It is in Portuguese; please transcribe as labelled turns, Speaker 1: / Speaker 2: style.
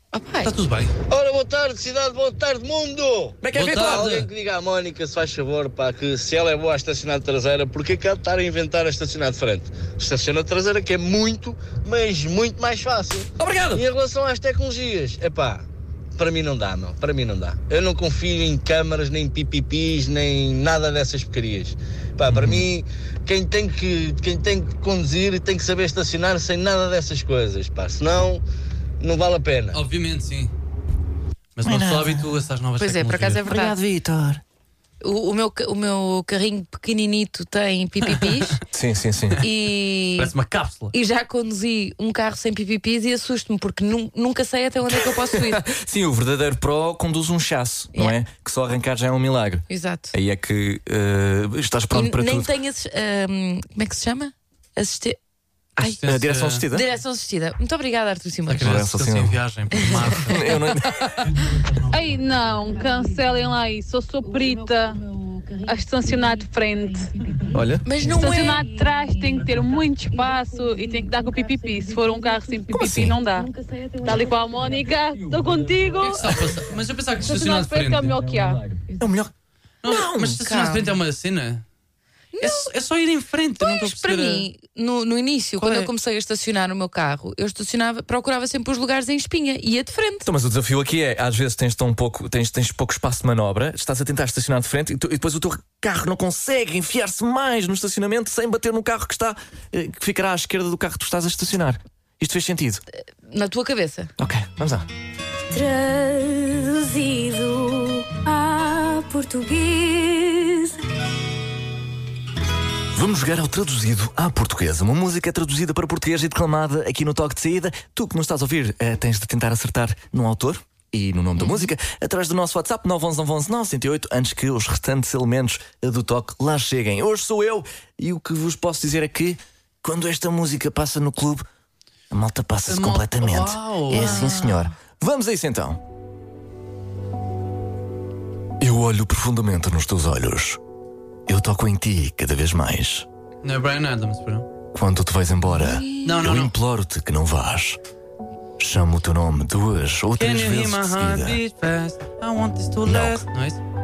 Speaker 1: Oh,
Speaker 2: Está tudo bem.
Speaker 3: Ora, boa tarde, cidade, boa tarde, mundo! Como
Speaker 2: é que é, Boa Vitor? tarde.
Speaker 3: Alguém que diga à Mónica, se faz favor, pá, que se ela é boa a estacionar de traseira, porque é que há de estar a inventar a estacionar de frente? Estaciona de traseira que é muito, mas muito mais fácil.
Speaker 4: Obrigado!
Speaker 3: E em relação às tecnologias, é pá, para mim não dá, não, para mim não dá. Eu não confio em câmaras, nem pipipis, nem nada dessas porcarias. Pá,
Speaker 5: Uhum.
Speaker 3: para mim, quem tem, que, quem tem que conduzir tem que saber estacionar sem nada dessas coisas, pá, senão não vale a pena.
Speaker 2: Obviamente, sim. Mas não é se habitua a essas novas
Speaker 1: Pois é, por acaso é verdade.
Speaker 4: Vitor.
Speaker 1: O, o meu, ca- o meu carrinho pequeninito tem pipipis
Speaker 4: Sim, sim, sim.
Speaker 1: e.
Speaker 2: Parece uma cápsula.
Speaker 1: E já conduzi um carro sem pipipis e assusto-me porque nu- nunca sei até onde é que eu posso ir.
Speaker 4: Sim, o verdadeiro Pro conduz um chasso, não é? Que só arrancar já é um milagre.
Speaker 1: Exato.
Speaker 4: Aí é que eh, estás pronto
Speaker 1: E
Speaker 4: para
Speaker 1: nem
Speaker 4: tudo.
Speaker 1: tem esses. ahm, como é que se chama? Assiste... Ai.
Speaker 4: Assistência- Direção assistida?
Speaker 1: Direção assistida. Muito obrigada, Artur Simões.
Speaker 2: Parece é que eles em viagem para Marte. é
Speaker 6: Ei, não, cancelem lá isso. Eu sou perita a estacionar de frente.
Speaker 4: Olha.
Speaker 6: Mas
Speaker 1: não é-
Speaker 6: estacionar de trás tem que ter muito espaço e tem que dar com o pipipi. Se for um carro sem pipipi, não dá. Tal e qual, Mónica, estou contigo.
Speaker 2: Mas eu pensava que
Speaker 6: Estacionar de frente é
Speaker 2: então,
Speaker 6: o melhor que há.
Speaker 4: É o melhor.
Speaker 2: Não, mas estacionar de
Speaker 1: calma.
Speaker 2: frente é uma cena. É, só- é só ir em frente, eu não estou a
Speaker 1: Mas para
Speaker 2: perceber. a-
Speaker 1: mim, no, no início,
Speaker 2: Qual
Speaker 1: quando
Speaker 2: é?
Speaker 1: eu comecei a estacionar o meu carro, eu estacionava, procurava sempre os lugares em espinha, ia de frente.
Speaker 4: Então, mas o desafio aqui é, às vezes tens tão pouco, tens, tens pouco espaço de manobra, estás a tentar estacionar de frente e, tu- e depois o teu carro não consegue enfiar-se mais no estacionamento sem bater no carro que está eh, que ficará à esquerda do carro que tu estás a estacionar. Isto fez sentido?
Speaker 1: Na tua cabeça.
Speaker 4: Ok, vamos lá.
Speaker 7: Traduzido a português.
Speaker 4: Vamos jogar ao traduzido à portuguesa. Uma música traduzida para português e declamada aqui no toque de saída. Tu que não estás a ouvir, eh, tens de tentar acertar no autor e no nome da música através do nosso WhatsApp 911-911-908 antes que os restantes elementos eh, do toque lá cheguem. Hoje sou eu e o que vos posso dizer é que quando esta música passa no clube, a malta passa-se completamente. É assim, senhor. Vamos a isso então. Eu olho profundamente nos teus olhos. Eu toco em ti cada vez mais.
Speaker 2: Não é Brian Adams, perdão.
Speaker 4: Quando tu vais embora,
Speaker 2: Não, não,
Speaker 4: eu
Speaker 2: não.
Speaker 4: imploro-te que não vás. Chamo o teu nome duas ou
Speaker 2: Can
Speaker 4: três
Speaker 2: you hear
Speaker 4: vezes
Speaker 2: my
Speaker 4: de seguida.
Speaker 2: heartbeat fast? I want this to last. Não é isso?